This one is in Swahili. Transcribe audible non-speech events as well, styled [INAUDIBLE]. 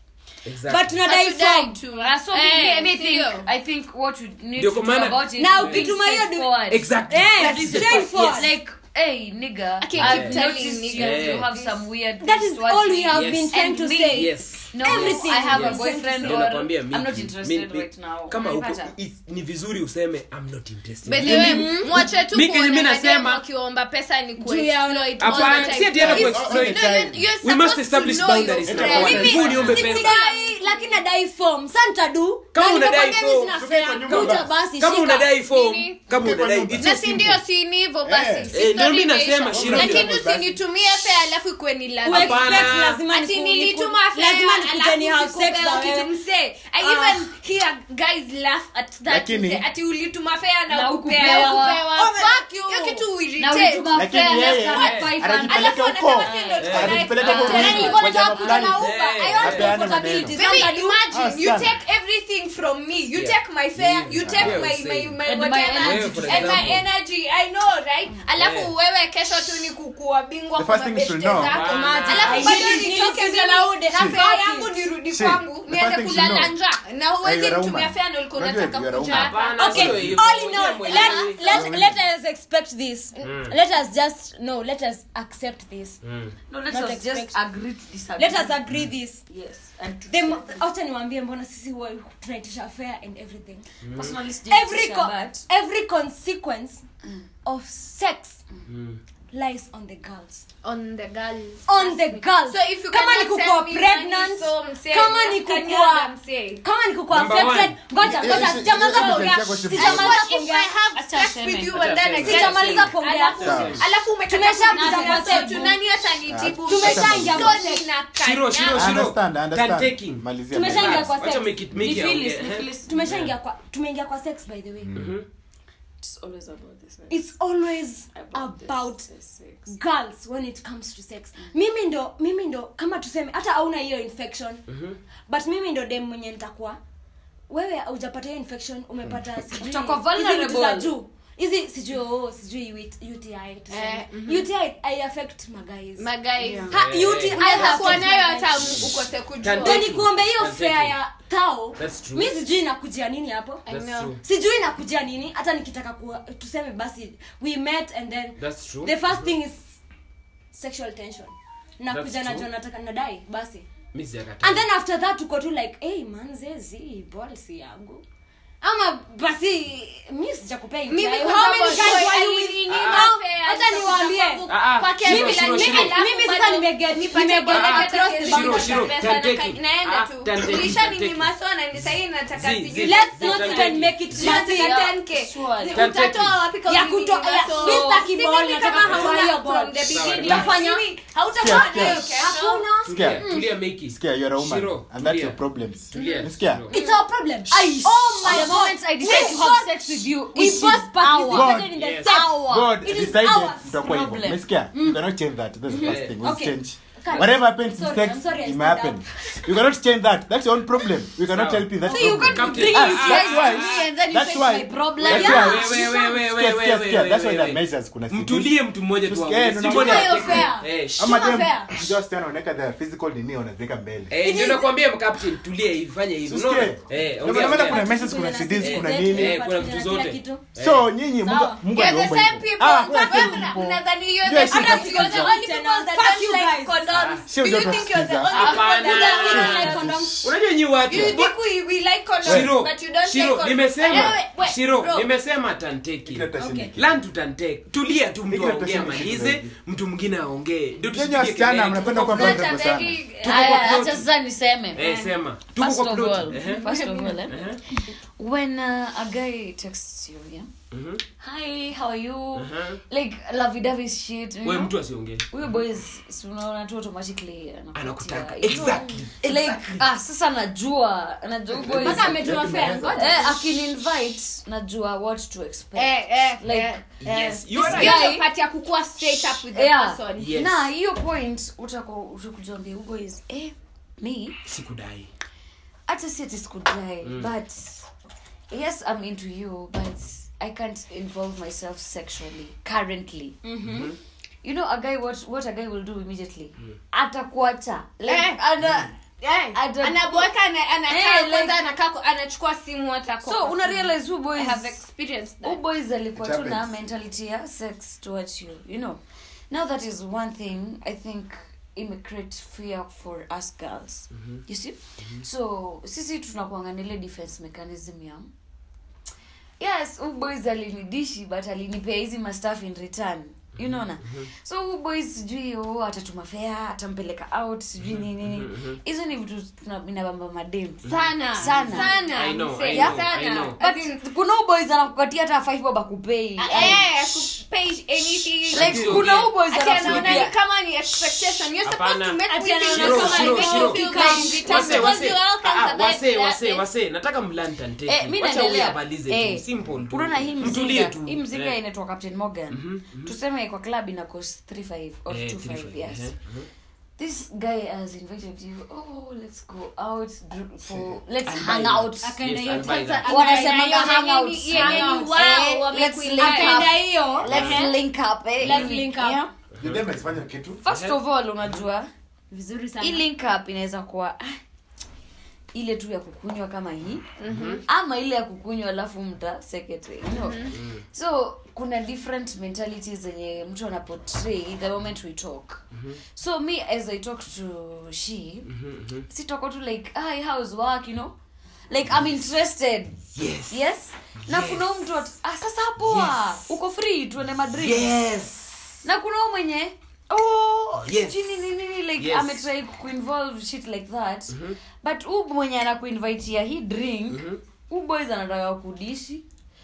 Exactly. but tunadai fom Uh, so Eh, maybe- maybe sindio? think- I think what you need Ndio to kwa do maana- about it Na is ukituma hiyo du- straightforward. Exactly. Eh, That is the point. straightforward. Yes. Like, Hey, nigga. Okay, I've keep telling noticed niggas. you, you Yeah. have some weird. That things is towards all we me. have Yes. been trying And to me. say. Yes. No, Everything I have we have a been boyfriend trying to or say. nakwambia I'm not interested right now. kama uko, Unanipata? i- ni vizuri useme i'm not interested Belewe, Mimi- mm, mwache tu Mimi kenye mimi kuonana nasema- nao wakiomba pesa ni ku Juu ya- exploit all Hapana, the time. si ati hata If- ku exploit. No, you're- you're We must supposed to establish know boundaries your na friends. bwana. Mimi- Uniombe pesa. sikudai lakini nadai form sa ntadu Kama unadai form, kuja basi kama unadai form Nini? kama unadai nyumba. it's so na si ndio simple. si ni hivyo Eh, basi si ndio story mimi imeisha. nasema, Shiro, lakini ndio basi. usinitumie fea alafu ikuwe ni lazima. Uexpect Hapana. lazima Ati niku- nilituma niku- fea, lazima alafu nikuje ni have sikupea sex na kitu wewe. msee. I Ah. even hear guys laugh at that Lakini- msee. Ati ulituma fea na Na ukupewa. ukupewa. Oh my- Fuck you. Hiyo kitu Na irritate. ulituma Lakini fair, yeye, let's not eh, buy fun. anajipeleka Alafu huko. Eh, wanasema si ndio tuko na Yaani Anajipeleka huko expectation. wingi, Nilikuwa kwa nataka jambo kuja fulani. na Uber. Eh. I want Apeane responsibilities. Baby, Somebody- Ah, imagine you sana. take everything from me. You Yeah. take my fare, you take Yeah, my my my same. Mm. And my whatever, energy, for and my example. energy. I know, right? Alafu Yeah. wewe kesho tu ni kukuwa bingwa The kwa first thing you should mabeshte know. zako. Bana. Alafu bado Shit. nitoke Shit. mimi na Shit. fare yangu nirudi Shit. kwangu, The first niende thing you kulala should know. njaa. Na Hey, huwezi you're a nitumia woman. fare na ulikuwa Unajua unataka you're a kuja woman. hapa. Hapana, Okay, sio hivyo. all in all, Mwenyewe let, let, Mwenyewe. let us expect this. Let us just no, let us accept this. No, let Not us just expect- agree to disagree. Let us agree this. Yes, and to Them say- acha niwaambie mbona sisi huwa tunaitisha fair and everything. personally sijui Every kutisha, co- but- every consequence of sex lies on the girls. On the girls. On the girls. So if you kama cannot ni send kukuwa me pregnant, money, so msee, kama ni just kanyanga kukuwa msee. kama ni kukuwa Number one. affected, ngoja Yeah, ngoja she- sijamaliza she- kuongea. she- she- Sijamaliza What if I kuongea. have Acha sex aseme. with you and then I get Sijamaliza sick? kuongea. Alafu- Sawa. alafu umetoka Tumesha- kwenye tumesha- concept, nani Ah, atanitibu? Tumeshaingia So kwa- ninakanya. Shiro, Shiro, I Shiro. understand, I understand. Turn taking. Malizia, Tumesha- malizia. Tumeshaingia kwa Wacha sex. make it- Ni make it feelings, out, ni eh. feelings. Tumeshaingia kwa tumeingia kwa sex by the way. It's always about this, eh? It's always About about, this, this sex. girls when it comes to sex mimi ndo mimi ndo kama tuseme hata hauna hiyo infection Mhm. mm-hmm. but mimi ndo dem mwenye nitakuwa wewe haujapata hiyo infection Mm. umepata sijui- Utakuwa hizi vitu za vulnerable. juu hizi sijui oo sijui UT- UTI tuseme Eh, UTI Mhm. i affect my guys Magai. ha, UTI Unaweza affect kuwa nayo my hata guys. ukose Ndio kujua. nikuombe hiyo That's fare taking. ya tao That's true. mi sijui nakujia nini hapo I That's know. true. sijui nakujia nini hata nikitaka kuwa tuseme basi we met and then That's true. the first thing is sexual tension nakuja That's najua true. nataka nadai basi Mimi sijakataa. and then after that uko tu like hey, manzezi bolsi yangu ama basi mi sijakupea hiyo. Mimi How kwanza many kwa guys show are you ili- with? nini Ah. mapea, Hata nitakuja niwaambie. kwangu, Ah, ah, pake Shiro, mimi Shiro, na- Shiro. mimi alafu Mimi sasa bado nimege- nipate nimegeuka kwangu, across nataka the pesa, Shiro, nataka Shiro, pesa, can naka- take it. naenda Ah, tu. can take it, Ulisha can ni take it. nimasona, ni sahii nataka Zii, sijui- zii. let's not Can even take make it Basi juicy. ya 10K. Surely. Utatoa wapi kauli Ya nyingi kuto- za ya- so- mi sitaki Sisi ball, ni nataka kama kutoa hauna hiyo from ball. the beginning. Sawa, Utafanya- Sisi, hautakuwa Sikia, nayo sikia. kesho. hakuna Sikia, Tulia, make it. sikia, you're a woman, Shiro, and that's tulia. your problems. Tulia, Nisikia? Shiro. it's our problem oh my the moment I decide to We have both- sex with you, we it is both our participated in the Yes. sex God It is decided ours. mtakuwa hivyo. Problem. Umesikia? You cannot change that. That's the first thing. We'll Okay. change. Okay. Whatever happens in Sorry, sex, I'm sorry I it may stood happen. up. You cannot change that. That's your own problem. We cannot Sawa. help you. That's So you problem. can't Captain. bring Ah, his ah, sex ah, to me ah, and then you that's fix why- my problem. that's Yeah. why- Wewe, wewe, wewe, Sikia, wewe, sikia, wewe, sikia. That's why wewe. there are measures. Kuna singles. Mtulie mtu mmoja tu. Tusikie, Si ndio mmoja nakwambia. ateke. Fair. Eh, Ama Sure, dem, fair. mjua wasichana wanaeka their physical nini wanaziweka mbele. Eh, ndio nakwambia captain tulie hivi fanya hivi. Usikie. Unaona? Eh, Ndio ongea, maana ongea. kuna measures, kuna CDs, kuna Eh, nini. Eh, kuna vitu Kila zote. kitu. So, nyinyi Mungu- Sawa. Mungu You're the aliumba same hivyo. people. Ah, Wewe wewe mna- people. mnadhani you're Yes, the- you you're guys. the only people that Fuck don't you like guys. condoms. Sio Do you joto think you're the kusikiza. only people that Hapana. don't like Like condoms? condoms. Unajua nyi watu. Do you think we- we like condoms, Shiro, but you don't Shiro, like condoms? nimesema. Wewe, wewe, Shiro, bro. nimesema tanteki. Ikileta shini. Okay. Land tutanteke. Tulia tu mtu Ikileta aongee shini amalize, kidogo. mtu mwingine aongee. Nyinyi Ndio tusikie wasichana kelele. mnapenda kuwa Not vulnerable a sana. very- Aya, plot. acha sasa niseme Eh, sema. Tuko First kwa of all, plot. Ehe. first [LAUGHS] of all, eh, Ehe. when uh, a guy texts you, yeah, Mhm. hi, how are you, Ehe. like lovey dovey shit, you Wewe know? mtu asiongee. huyo boys si unaona tu automatically anakupatia, Anakutaka. you know? Exactly. like ah, sasa najua najua huyu boys mpaka ametoa fair eh, akininvite najua what to expect Eh, eh, like eh. Yes, you are This right. Hiyo guy- ndio part ya kukuwa straight up with the Yeah. person. Yes. na hiyo point utakuwa utakujaambia huyu boys eh, me Sikudai. hata si ati sikudai Mm. but yes i'm into you but i can't involve myself sexually currently Hmm. you know a guy what what a guy will do immediately atakuacha like ana Eh, Ata- anaboeka ana- anakaa Eh, like- kwanza anakaa kwa- anachukua simu hata kwa- so una realize who I boys have experienced that. who boys alikuwa It tu na happens. mentality ya sex towards you you know now that is one thing i think imecreate fear for us girls Mhm. you see so sisi tunakuanga na ile defense mechanism ya yes who boys alinidishi but alinipea hizi mastaf in return Mm-hmm. you know so who boys sijui oh, atatuma fea atampeleka out sijui nini nini Mhm. hizo ni vitu tuna- inabamba madem Sana, sana, I know, I Yeah? know, I know. But kuna who boys anakukatia hata five bob akupei Eh, kupay anything. Like, kuna who boys Ati anaona anakulipia. ni kama ni expectation. You're supposed Hapana. to make Ati me feel anaona good. kama Make me shiro, feel shiro. good. Because Wase, wase. you all come Ah, ah, survive wase, without wase, this. wase. nataka mlantamteki. Eh, mi Wacha naendelea. huyu amalize tu. Eh, Simple tu. unaona hii Mm-hmm. Mtulie mzinga tu. hii mzinga Eh. inaitwa captain morgan tuseme kwa club ina cost 35 or Mm-hmm. Eh, 25 three, yes five, eh, eh. this guy has invited you oh let's go out dr- for let's I'll hang buy that. out Akaenda hiyo Yes, I'll buy that. wanasemanga Akaenda hiyo hang out yenye- yenye hang out, ni wao eh, let's wamekuinvite. link up. Akaenda hiyo, let's eh. link up eh, Let's hivi, link up. yeah. Ni them akifanya kitu first of all unajua vizuri hii link up inaweza kuwa ah, ile tu ya kukunywa kama hii Mm-hmm. Mhm. ama ile ya kukunywa alafu mta secretary you know? Mm-hmm. so kuna different mentalities zenye mtu anapotray the moment we talk Mm-hmm. so me as i talk to she mm-hmm. sitoko tu like hi how's work you know like i'm interested yes, yes? na kuna huyu mtu at- ah, sasa poa uko free tuende madrid Yes. na kuna huyu mwenye oh Yes. sijui nini nini like Yes. ametry kuinvolve shit like that Mhm. but huu mwenye anakuinvitia hii drink mm boys anataka kudishi